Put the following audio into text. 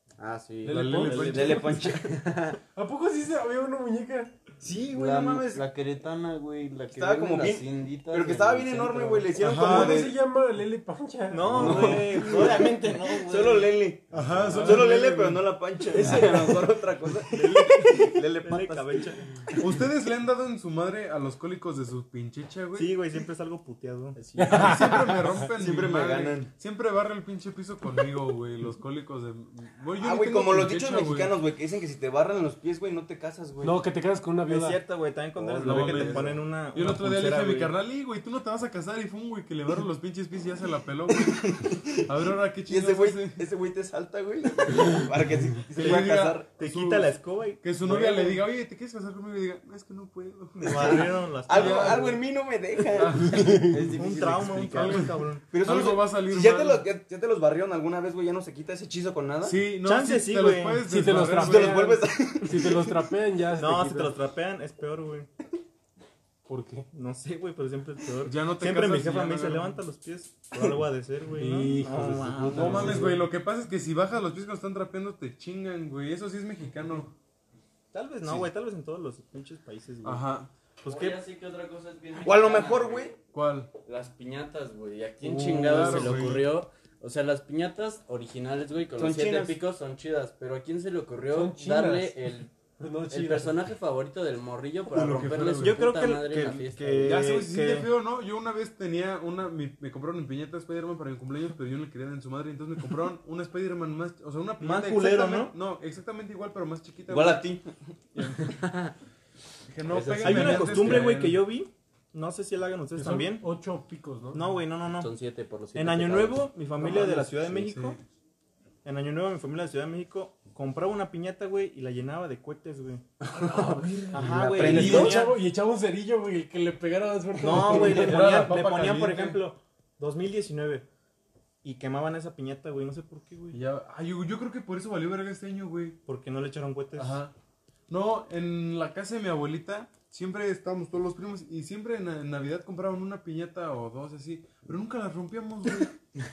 Ah, sí. La Lele Pancho. Lele Pancha. ¿A poco sí se había una muñeca? Sí, güey, La, no mames. la queretana, güey, la que Estaba vende como las bien- inditas Pero que en estaba el bien centro. enorme, güey. Le hicieron Ajá. como ¿Cómo se de. llama Lele Pancha? No, güey. Obviamente no, güey. Solo Lele. Ajá, Solo Lele, pero no la pancha. Ese a lo mejor otra cosa. Lele cabecha. ¿Ustedes le han dado en su madre a los cólicos de su pinchecha, güey? Sí, güey, siempre salgo puteado. Sí. Ah, Siempre me rompen Siempre mi me madre. ganan. Siempre barre el pinche piso conmigo, güey. Los cólicos de. Güey, yo Ah, ni güey, tengo como los pinchecha, dichos güey. mexicanos, güey, que dicen que si te barran los pies, güey, no te casas, güey. No, que te quedas con una No es viuda. cierto, güey. También cuando Oh, eres no bebé que te mames. ponen una. Yo el una otro día le dije pulsera, a mi güey. carnal, "Ey, güey, tú no te vas a casar. Y fue un güey que le barro los pinches pies y ya se la peló, güey. A ver, ahora qué Y chingados ese güey, hace? ese güey te salta, güey. Para que se, se Que pueda diga- casar. Su- Te quita la escoba y. Que su novia le diga, oye, ¿te quieres casar conmigo? Y diga, "No, es que no puedo. Me barrieron las Algo, piernas, algo güey. en mí no me deja. Es Un trauma, un explicar. trauma, cabrón. Pero eso Algo no- va a salir si ya te, mal. los, ya, ya te los barrieron alguna vez, güey, ya no se quita ese hechizo con nada. Sí, no, Chance sí, te los güey. puedes Sí te los desbarrar, Si trapean. te güey. los vuelves a... Si te los trapean ya. se No, si quita. te los trapean es peor, güey. ¿Por qué? No sé, güey, pero siempre es peor. Ya no te siempre casas mi y jefa ya me no dice, agarras. levanta los pies. Por algo ha de ser, güey. ¿no? Ah, Hijos de su mames. puta No mames, güey, lo que pasa es que si bajas los pies cuando están trapeando te chingan, güey. Eso sí es mexicano. Tal vez no, güey, tal vez en todos los pinches países, güey. Ajá. Pues Oye, qué así que otra cosa es bien O a lo mexicana, mejor, güey. ¿Cuál? Las piñatas, güey. ¿A quién Uh, chingados claro, se le güey. ocurrió? O sea, las piñatas originales, güey, con Son los siete chidas. picos son chidas. Pero ¿a quién se le ocurrió Son chidas. darle el, No, el personaje favorito del morrillo para Uy, lo que romperle fuera, su güey. yo Yo creo puta que- madre en la que- fiesta? que- güey? Ya sé, güey, si que- siente feo, ¿no? Yo una vez tenía una, mi- me compraron mi piñata de Spider-Man para mi cumpleaños, pero yo no le quería dar en su madre, entonces me compraron una Spider-Man más, o sea, una piñata Más culero, exactamente- No, exactamente igual, pero más chiquita. Igual güey. a ti. Dije, no, Esa sí. péguenme Hay a mí una antes costumbre, este güey, que yo vi. No sé si la hagan ustedes también. Ocho picos, ¿no? No, güey, no, no, no. Son siete por los siete En Año pecados. Nuevo, mi familia de la Ciudad de Sí, México. sí. En Año Nuevo, mi familia de la Ciudad de México compraba una piñata, güey, y la llenaba de cohetes, güey. Ah, Ajá, ¿La güey. prendes y Y con ponía- el chavo, y el chavo cerillo, güey, el que le pegara más fuerte. No, güey, le Era ponían, la papa le ponían, por caliente. ejemplo, 2019. Y quemaban esa piñata, güey. No sé por qué, Y güey. ya- ay, yo, yo creo que por eso valió verga este año, güey. Porque no le echaron cohetes. Ajá. No, en la casa de mi abuelita siempre estábamos todos los primos y siempre en, en Navidad compraban una piñata o dos así, pero nunca las rompíamos, güey.